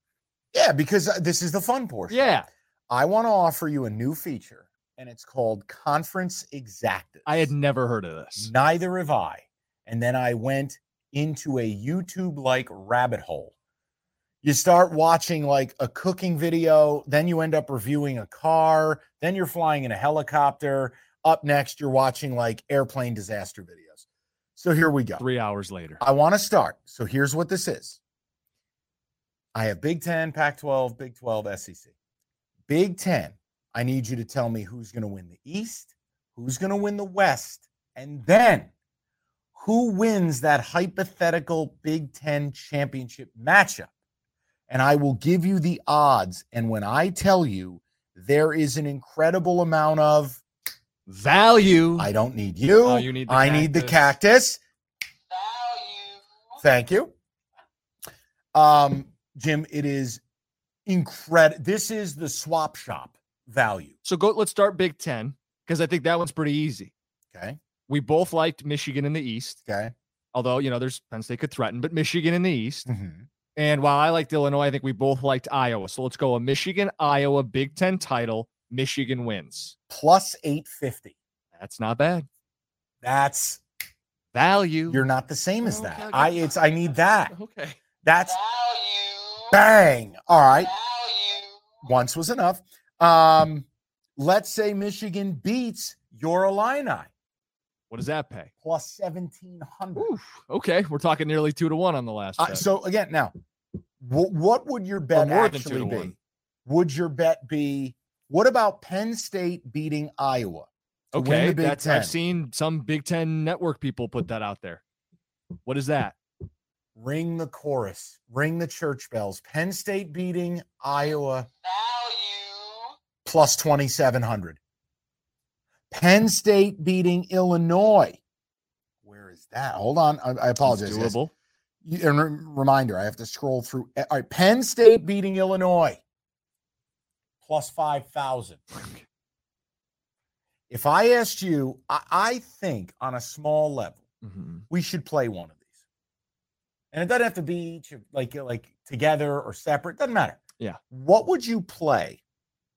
Yeah, because uh, this is the fun portion. Yeah, I want to offer you a new feature, and it's called Conference Exactus. I had never heard of this. Neither have I. And then I went into a YouTube like rabbit hole. You start watching like a cooking video, then you end up reviewing a car, then you're flying in a helicopter. Up next, you're watching like airplane disaster videos. So here we go. Three hours later. I want to start. So here's what this is I have Big 10, Pac 12, Big 12, SEC. Big 10, I need you to tell me who's going to win the East, who's going to win the West, and then who wins that hypothetical Big 10 championship matchup. And I will give you the odds. And when I tell you there is an incredible amount of, Value. I don't need you, Oh, you need the I need the cactus. Thank you. Um, Jim, it is incredible. This is the swap shop value. So go. Let's start Big Ten because I think that one's pretty easy. Okay. We both liked Michigan in the East, Okay. although you know there's Penn State could threaten, but Michigan in the East. Mm-hmm. And while I liked Illinois, I think we both liked Iowa. So let's go a Michigan Iowa Big Ten title. Michigan wins. Plus 850. That's not bad. That's Value. you're not the same as that. Okay, okay. I it's I need that. okay. That's bang. All right. Once was enough. Um, let's say Michigan beats your Illini What does that pay? plus 1700. Ooh, okay, we're talking nearly two to one on the last. Uh, bet. so again, now, wh- what would your bet more than two actually to be? one. Would your bet be? What about Penn State beating Iowa? to win okay, the Big that's 10? I've seen some Big Ten network people put that out there. What is that? Ring the chorus, ring the church bells. Penn State beating Iowa plus twenty seven hundred. Penn State beating Illinois. Where is that? Hold on, I, I apologize. It's guys. doable. You- And re- reminder, I have to scroll through. e, All right, Penn State beating Illinois plus 5,000. If I asked you, I, I think on a small level, Mhm. we should play one of these. And it doesn't have to be each of- like uh, like together or separate. Doesn't matter. Yeah. What would you play?